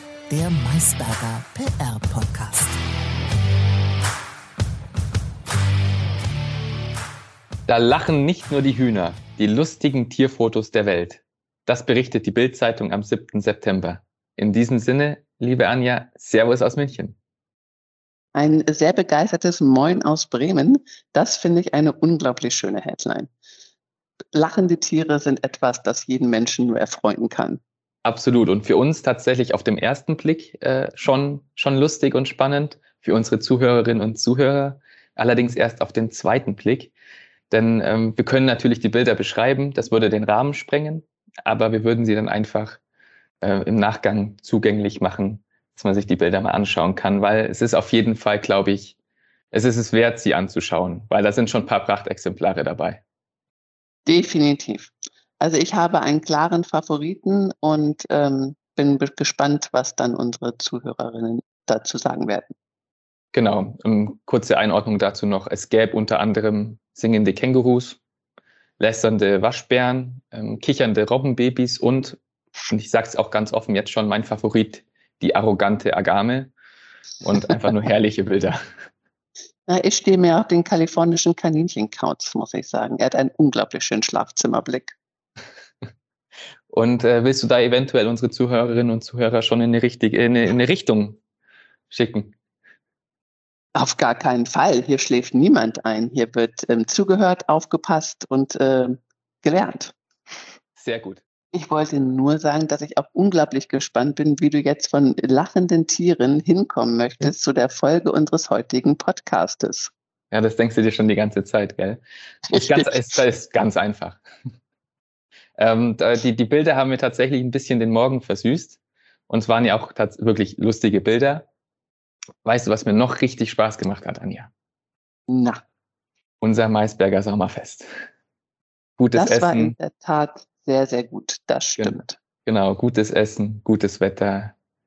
der Maisberger PR-Podcast. Da lachen nicht nur die Hühner, die lustigen Tierfotos der Welt. Das berichtet die Bild-Zeitung am 7. September. In diesem Sinne, liebe Anja, Servus aus München. Ein sehr begeistertes Moin aus Bremen. Das finde ich eine unglaublich schöne Headline. Lachende Tiere sind etwas, das jeden Menschen nur erfreuen kann. Absolut. Und für uns tatsächlich auf dem ersten Blick äh, schon, schon lustig und spannend. Für unsere Zuhörerinnen und Zuhörer allerdings erst auf den zweiten Blick. Denn ähm, wir können natürlich die Bilder beschreiben, das würde den Rahmen sprengen, aber wir würden sie dann einfach äh, im Nachgang zugänglich machen, dass man sich die Bilder mal anschauen kann, weil es ist auf jeden Fall, glaube ich, es ist es wert, sie anzuschauen, weil da sind schon ein paar Prachtexemplare dabei. Definitiv. Also ich habe einen klaren Favoriten und ähm, bin gespannt, was dann unsere Zuhörerinnen dazu sagen werden. Genau, um, kurze Einordnung dazu noch. Es gäbe unter anderem singende Kängurus, lästernde Waschbären, ähm, kichernde Robbenbabys und, und ich sage es auch ganz offen jetzt schon, mein Favorit, die arrogante Agame und einfach nur herrliche Bilder. Na, ich stehe mir auf den kalifornischen Kaninchenkauz, muss ich sagen. Er hat einen unglaublich schönen Schlafzimmerblick. Und äh, willst du da eventuell unsere Zuhörerinnen und Zuhörer schon in eine, richtige, in eine, in eine Richtung schicken? Auf gar keinen Fall. Hier schläft niemand ein. Hier wird ähm, zugehört, aufgepasst und äh, gelernt. Sehr gut. Ich wollte nur sagen, dass ich auch unglaublich gespannt bin, wie du jetzt von lachenden Tieren hinkommen möchtest zu der Folge unseres heutigen Podcastes. Ja, das denkst du dir schon die ganze Zeit, gell? Ist ganz, ist, ist ganz einfach. Ähm, die, die Bilder haben mir tatsächlich ein bisschen den Morgen versüßt. Und es waren ja auch wirklich lustige Bilder. Weißt du, was mir noch richtig Spaß gemacht hat, Anja? Na. Unser Maisberger Sommerfest. Gutes das Essen. war in der Tat sehr, sehr gut. Das stimmt. Genau, gutes Essen, gutes Wetter,